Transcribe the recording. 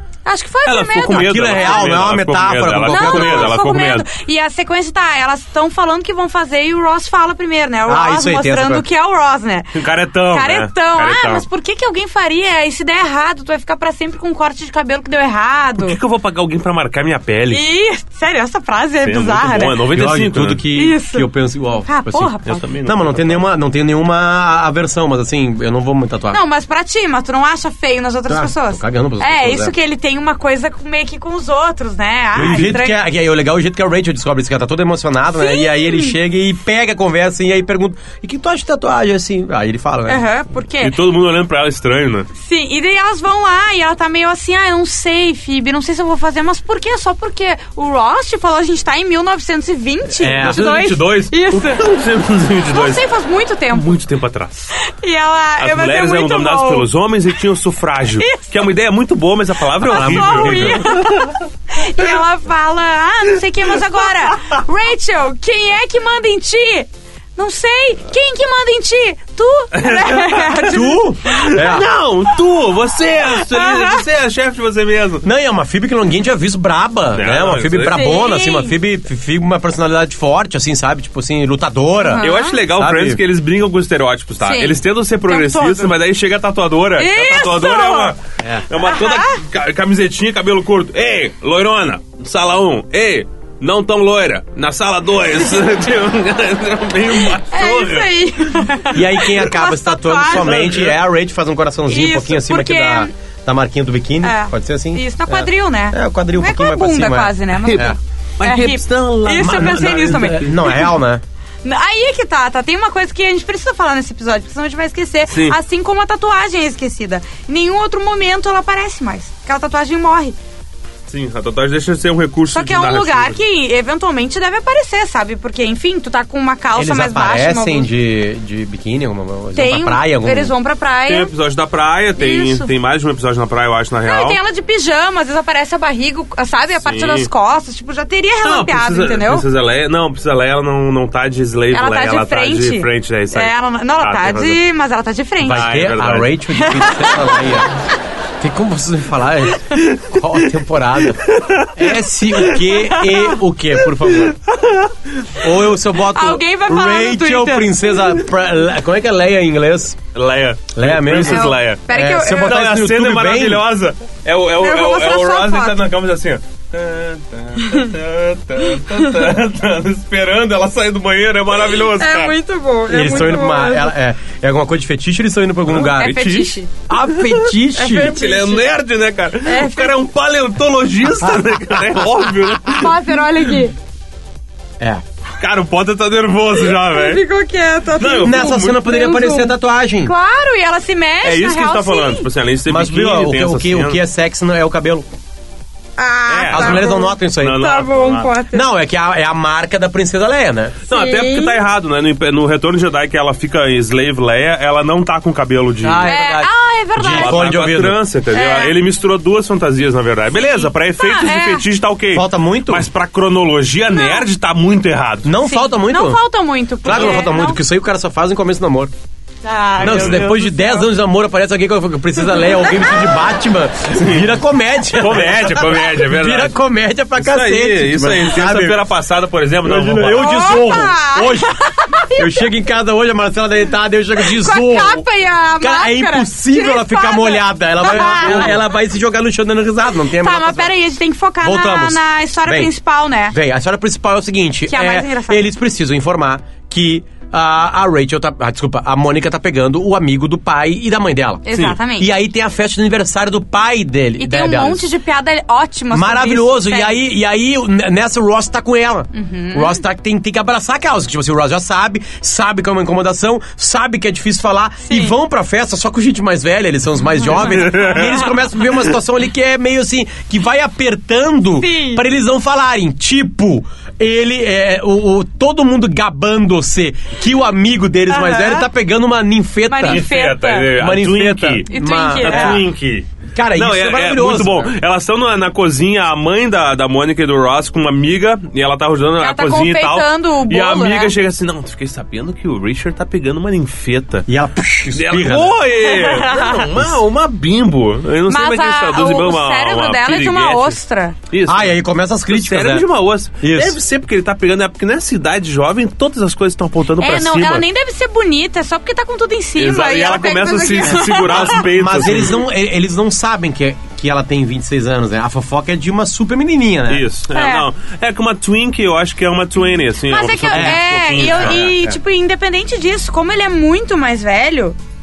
Acho que foi Ela a ficou primeira. com medo. Aquilo é ela real, ficou com não é uma medo, metáfora com Ela Não, ficou com não, medo, ela ficou ficou com medo. E a sequência tá, elas estão falando que vão fazer e o Ross fala primeiro, né? O Ah, Ross isso aí, tem essa mostrando coisa. que é o Ross, né? Caretão, né? Caretão. Ah, Caretão. mas por que, que alguém faria? E se der errado, tu vai ficar pra sempre com um corte de cabelo que deu errado. Por que, que eu vou pagar alguém pra marcar minha pele? Ih, sério, essa frase é Sim, é bizarra, muito bom, né? é novo. 95, Pior de tudo né? que, Isso. que eu penso igual. Ah, porra, assim. pô. Não, mas não tem nenhuma, não tem nenhuma aversão, mas assim, eu não vou me tatuar. Não, mas pra ti, mas tu não acha feio nas outras Tá, pessoas? tô cagando pras É, pessoas, isso é. que ele tem uma coisa com- meio que com os outros, né? E Ah, o jeito estranho. que a- que é, o legal é o jeito que a Rachel descobre isso, que ela tá toda emocionada, né? E aí ele chega e pega a conversa e aí pergunta: E que tu acha de tatuagem assim? Aí ele fala, né? Aham, por quê? E todo mundo olhando pra ela estranho, né? Sim, e daí elas vão lá e ela tá meio assim, ah, eu não sei, Phoebe, não sei se eu vou fazer, mas por quê? Só porque o Ross te falou, a gente tá em 1920, É, 22. 1922. Isso. 1922. Não sei, faz muito tempo. Muito tempo atrás. E ela... As é, mas mulheres é eram muito dominadas bom. pelos homens e tinham o sufrágio. Que é uma ideia muito boa, mas a palavra é horrível. Tá só E ela fala, ah, não sei o que, mas agora, Rachel, quem é que manda em ti? Não sei. Quem que manda em ti? Tu? Tu? É. Não, tu, você, Celina, você é chefe de você mesmo. Não, e é uma Phoebe que não de aviso braba, né? Uma isso Phoebe aí. brabona, assim, Sim. uma Phoebe, Phoebe com uma personalidade forte, assim, sabe? Tipo assim, lutadora. Aham. Eu acho legal o Sabe? Friends que eles brincam com estereótipos, tá? Sim. Eles tentam ser todo. progressistas, mas aí chega a tatuadora. Isso! A tatuadora é uma, é. uma toda ca- camisetinha, cabelo curto. Ei, loirona, sala 1. Um. Ei, não tão loira, na sala 2. Meio É isso maçorra. aí. E aí quem acaba Uma se tatuando tatuagem. somente é a Rachel, faz um coraçãozinho um Isso, pouquinho acima porque- aqui da, da marquinha do biquíni. É. Pode ser assim? Isso, na É. quadril, né? É, o quadril um Não é com pouquinho a mais pra bunda cima, é. quase, né? Mas É. É, hips estão lá. Isso, eu Mas- pensei nisso também. Não, é real, né? Aí que tá, tá. Tem uma coisa que a gente precisa falar nesse episódio, porque senão a gente vai esquecer. Sim. Assim como a tatuagem é esquecida. Em nenhum outro momento ela aparece mais. Aquela tatuagem morre. Sim, a tatuagem deixa de ser um recurso Só que de é um narrativa. lugar que eventualmente deve aparecer, sabe? Porque, enfim, tu tá com uma calça Eles mais baixa. uma aparecem blusa- de, de biquíni, alguma coisa? Tem, Pra praia, alguma Eles vão pra Tem praia. episódio da praia, tem, é. Isso. tem mais de um episódio na praia, eu acho, na Não, e real. tem ela de pijama, às vezes aparece a barriga, sabe? A parte Sim. das costas. Tipo, já teria Não, relampeado, precisa, entendeu? precisa Leia, não, precisa Leia, ela não, não tá de slave Ela tá Leia, de ela frente. tá de frente, é isso aí. É, ela, não, ela Ah, tá tem razão. de. Mas ela tá de frente. Vai Ah, é ter a verdade. Rachel de Princesa Leia. Tem como vocês me falarem qual a temporada? S, o que e o que, por favor. Ou eu, se eu boto Alguém vai falar no Rachel Twitter. Princesa... Pra- Le- Como é que é Leia em inglês? Leia. Leia mesmo? Princess Eu- Leia. Pera que É, eu. se eu eu- botar- Não, Mas a no cena é YouTube bem? maravilhosa. É o, é o, Eu é vou o, mostrar é o só a Ross foto. tá na cama assim, ó. Tã, tã, tã, tã, tã, tã, Esperando ela sair do banheiro, é maravilhoso, É cara. muito bom. É eles muito estão indo pra uma... bom. ela- é, é alguma coisa de fetiche ou eles estão indo pra algum lugar? É fetiche. Ah, fetiche? Ele é nerd, né, cara? o cara é um paleontologista, né, cara? É óbvio, né? Potter, olha aqui. É. Cara, o Potter tá nervoso já, velho. Ficou quieto. Não, eu- Nessa cena poderia Deus, aparecer um- a tatuagem. Claro, e ela se mexe. É na isso que a gente real, tá falando. sim. Tipo assim, além de ser Mas viu, biquíni, ó, o, tem que, o, essa que, o cena. que é sexy não é o cabelo. Ah, É, tá As mulheres bom. não notam isso aí. Não, Não, não. Tá bom, Ah. Potter. é que a- é a marca da princesa Leia, né? Não, Sim. até porque tá errado, né? No, no Retorno de Jedi, que ela fica em Slave Leia, ela não tá com cabelo de... Ah, é. É, verdade. ah, é Ela verdade. De tá fone com a ouvido. trança, entendeu? É. Ele misturou duas fantasias, na verdade. Beleza, pra efeitos Tá, de é. fetiche tá ok. Falta muito? Mas pra cronologia nerd tá muito errado. Não Sim. falta muito? Não falta muito. é, Claro que não falta muito, porque isso aí o cara só faz no começo do namoro. não, se depois de 10 anos de namoro aparece alguém que precisa ler, alguém vestido de Batman, vira comédia. Comédia, comédia, é Vira verdade. comédia pra Isso cacete. aí, isso tipo, aí. sabe? Terça-feira passada, por exemplo, não, Imagina, vamos eu falar. de Opa! zorro, hoje. Eu chego em casa hoje, a Marcela tá deitada, eu chego de Com a zorro. capa e a Cara, é máscara. impossível Tira a ela ficar espada. molhada. Ela vai, ela- ela vai se jogar no chão dando risada, não tem a Tá, menor mas razão. peraí, a gente tem que focar na, Voltamos. na história Vem. principal, né? Vem, a história principal é o seguinte: Que é a mais engraçada. eles precisam informar que a, a Rachel tá. ah, desculpa, a Mônica tá pegando o amigo do pai e da mãe dela. Exatamente. E aí tem a festa de aniversário do pai dele. E de- tem um delas. monte de piada ótima. sobre isso, Maravilhoso. Uhum. sério. e, aí, e aí, n- nessa, o Ross tá com ela. O Ross tá, tem, tem que abraçar a causa. que, Tipo assim, o Ross já sabe, sabe que é uma incomodação, sabe que é difícil falar. E vão pra festa só com gente mais velha, eles são os mais jovens. e eles começam a ver uma situação ali que é meio assim, que vai apertando Sim. pra eles não falarem. Tipo, ele é. O, o- todo mundo gabando-se que o amigo deles mais Aham. velho tá pegando uma ninfeta. Uma ninfeta. Feta, é, a Uma ninfeta. Twinkie. E Twinkie, Uma- é. A Twinkie. Cara, Não, isso é, é, é muito maravilhoso. bom. cara. Elas estão na, na cozinha, a mãe da, da Mônica e do Ross com uma amiga, e ela tá rodando Ela a tá cozinha e tal. confeitando o e a bolo, amiga né? chega assim: Não, fiquei sabendo que o Richard tá pegando uma ninfeta. E ela pux, E ela, espirra. né? Oi! uma, uma bimbo. Eu não sei como Mas é que eles a- traduzem o, bimbo, o uma, cérebro uma dela é de uma piriguete. ostra. Isso. Ah, e aí começa as críticas, Cérebro né? de uma ostra. Isso. Deve ser porque ele tá pegando, é porque nessa idade jovem todas as coisas estão apontando pra É, não, cima. ela nem deve ser bonita, é só porque tá com tudo em cima. Exato, e e ela pega começa a coisa assim, se, aqui. né? se segurar os peitos. Mas assim. eles não, e- eles não sabem que, é, que ela tem 26 anos, né? A fofoca é de uma super menininha, né? Isso. É, É. não. É que uma Twink, eu acho que é uma Twinny, assim. Mas uma é que, pessoa é, fofinha, e, eu- cara. e, É. tipo, independente disso, como ele é muito mais velho,